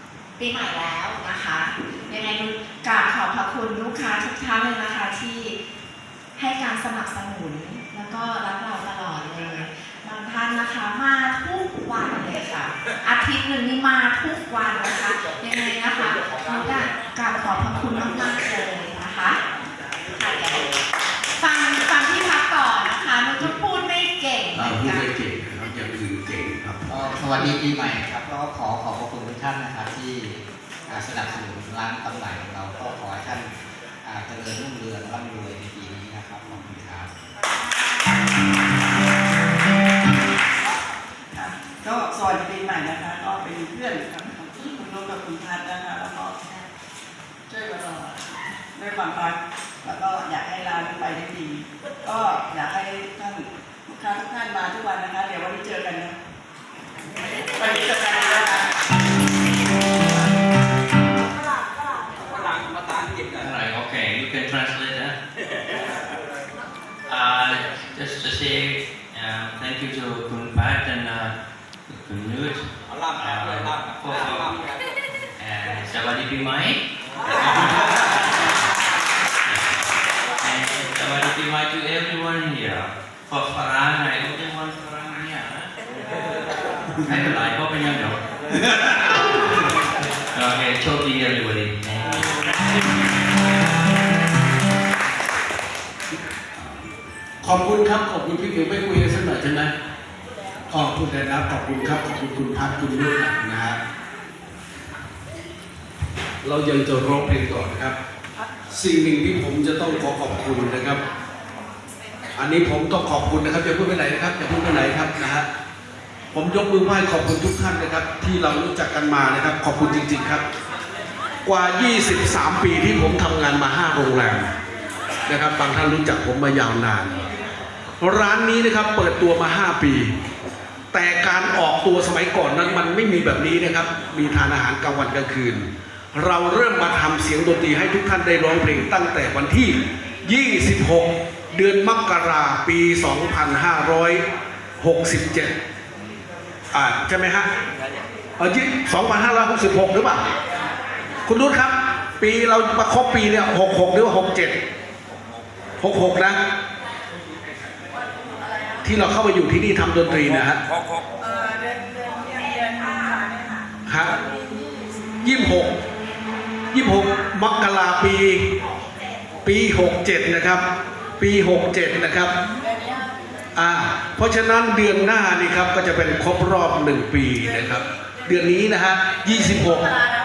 ปีใหม่แล้วนะคะยังไงกราบขอบพระคุณลูกค้าทุกท่านเลยนะคะที่ให้การสนับสนุนแล้วก็รักเราตลอดเลยบางท่านนะคะมาทุกวันเลยค่ะ อาทิตย์หนึ่งนี่มาทุกวันนะคะยังไงนะคะนุกะกราบขอบพระคุณมากๆเลยนะคะค่ะฟังฟังที่พักก่อนนะคะนุกพูดไม่เก่งเหมือนพูดได้เก่งนะครับอย่างอื่นเก่ง ก็สวัสดีปีใหม่ครับก็ขอขอบพระคุณทุกท่านนะครับที่สนับสนุนร้านตำไหลของเราก็ขอให้ท่านเจริญรุ่งเรืองร่ำรวยในปีนี้นะครับขอบคุณครับก็สวัสดีปีใหม่นะคะก็เป็นเพื่อนกับคุณนุ๊กกับคุณพัฒน์นะคะแล้วก็ช่วยกันตลอดด้วยความรักแล้วก็อยากให้ร้านไปได้ดี ก็อยากให้ท่านลูกค้าทุกท่านมาทุกวันนะคะ เดี๋ยววันนี้เจอกันนะ Right, okay, you can translate that. Uh, just to say um, thank you to Kun Pat and uh, Kun Nut uh, for, and Sawadi Pimai. and Sawadi Pimai to everyone here. For Farhan, I hope they want Farhan here. Huh? I don't like hoping you know. okay, totally everybody. ขอบคุณครับ ขอบคุณพี่ติ๋วไม่คุยกันสักหน่อยใช่ไหมขอบคุณนะครับขอบคุณครับ ขอบคุณคุณพัฒน์คุณนุ่นนะฮะเรายังจะร้องเพลงต่อนะครับ สิ่งหนึ่งที่ผมจะต้องขอขอบคุณนะครับ อันนี้ผมต้องขอบคุณนะครับอย่าพูดไปไหนนะครับอย่าพูดไปไหนครับนะฮะผมยกมือไหว้ขอบคุณทุกท่านนะครับ ที่เรารู้จักกันมานะครับ ขอบคุณจริง ๆ ครับ กว่า 23 ปีที่ผมทำงานมา5โรงแรมนะครับบางท่านรู้จักผมมายาวนาน ร้านนี้นะครับเปิดตัวมา 5 ปี แต่การออกตัวสมัยก่อนนั้นมันไม่มีแบบนี้นะครับ มีทานอาหารกลางวันกลางคืน เราเริ่มมาทำเสียงดนตรีให้ทุกท่านได้ร้องเพลงตั้งแต่วันที่ 26 เดือนมกราปี 2567อ่าใช่ไหมฮะเออยี่2566 หรือเปล่า คุณรุ้ครับ ปีเรามาครบปีเนี่ย66หรือว่า67 66นะ ที่เราเข้ามาอยู่ที่นี่ทำดนตรีนะฮะฮะยี่หกยี่หกมกราปี ปีหกเจ็ดนะครับ ปีหกเจ็ดนะครับอ่าเพราะฉะนั้นเดือนหน้านี่ครับก็จะเป็นครบรอบหนึ่งปีนะครับ เดือนนี้นะฮะยี่สิบหกอ่า